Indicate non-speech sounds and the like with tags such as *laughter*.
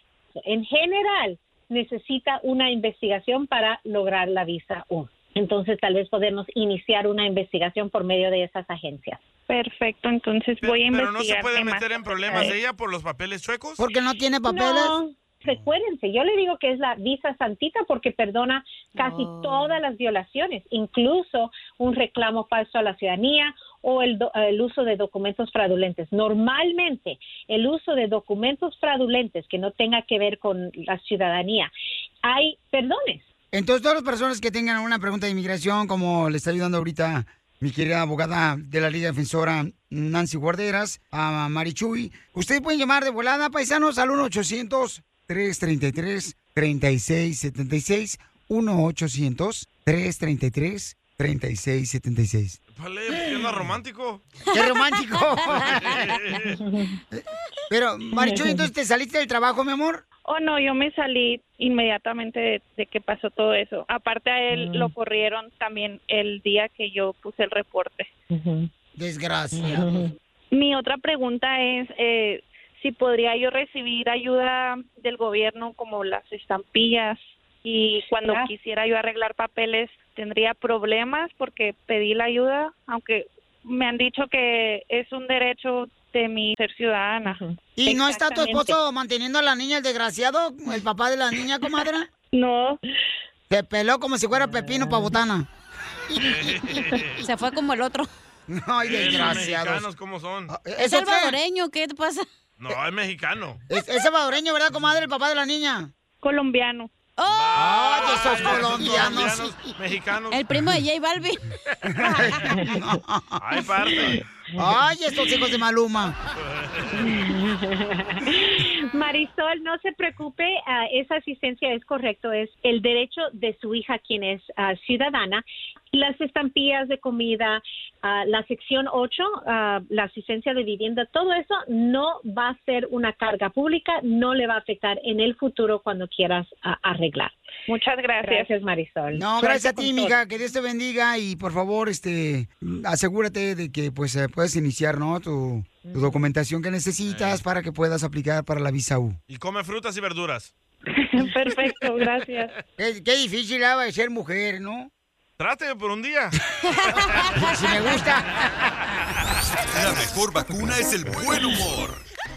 En general, necesita una investigación para lograr la visa U. Entonces, tal vez podemos iniciar una investigación por medio de esas agencias. Perfecto, entonces voy a Pero investigar. no se puede qué más. meter en problemas ella por los papeles chuecos. No, recuérdense, yo le digo que es la visa santita porque perdona casi Oh. todas las violaciones, incluso un reclamo falso a la ciudadanía o el, do- el uso de documentos fraudulentes. Normalmente, el uso de documentos fraudulentes que no tenga que ver con la ciudadanía, hay perdones. Entonces, todas las personas que tengan una pregunta de inmigración, como le está ayudando ahorita mi querida abogada de la Liga Defensora Nancy Guarderas, a Marichuy, ustedes pueden llamar de volada, paisanos, al 1-800-333-3676. 1-800-333-3676. Vale, ¿por qué anda romántico? ¡Qué *laughs* romántico! Pero, Marichuy, entonces te saliste del trabajo, mi amor. Oh, no, yo me salí inmediatamente de, de que pasó todo eso. Aparte a él Mm. lo corrieron también el día que yo puse el reporte. Desgracia. Mi otra pregunta es eh, si podría yo recibir ayuda del gobierno como las estampillas y cuando Ah. quisiera yo arreglar papeles tendría problemas porque pedí la ayuda, aunque me han dicho que es un derecho de mi ser ciudadana. ¿Y no está tu Exactamente. esposo manteniendo a la niña, el desgraciado, el papá de la niña, comadre? No. Te peló como si fuera pepino pa' botana. *laughs* Se fue como el otro. Ay, Eh, los desgraciados. mexicanos, ¿cómo son? ¿Es salvadoreño? ¿Qué te pasa? No, es mexicano. Es, es salvadoreño, ¿verdad, comadre, el papá de la niña? Colombiano. Oh. ¡Ay, Ay, esos esos colombianos! colombianos, mexicanos. El primo de J *laughs* Balvin. Ay, parte. ¡Ay, estos hijos de Maluma! *laughs* Marisol, no se preocupe, ah, esa asistencia es correcto, es el derecho de su hija, quien es ah, ciudadana. Las estampillas de comida, ah, la sección 8, ah, la asistencia de vivienda, todo eso no va a ser una carga pública, no le va a afectar en el futuro cuando quieras ah, arreglar. Muchas gracias. Gracias, Marisol. No, gracias a con ti, todo. mija, que Dios te bendiga y por favor, este, asegúrate de que pues eh, puedas iniciar, ¿no? Tu, tu documentación que necesitas para que puedas aplicar para la visa U. Y come frutas y verduras. *laughs* Perfecto, gracias. Qué, qué difícil ha de ser mujer, ¿no? Tráteme por un día. *laughs* si me gusta. *laughs* La mejor vacuna es el buen humor.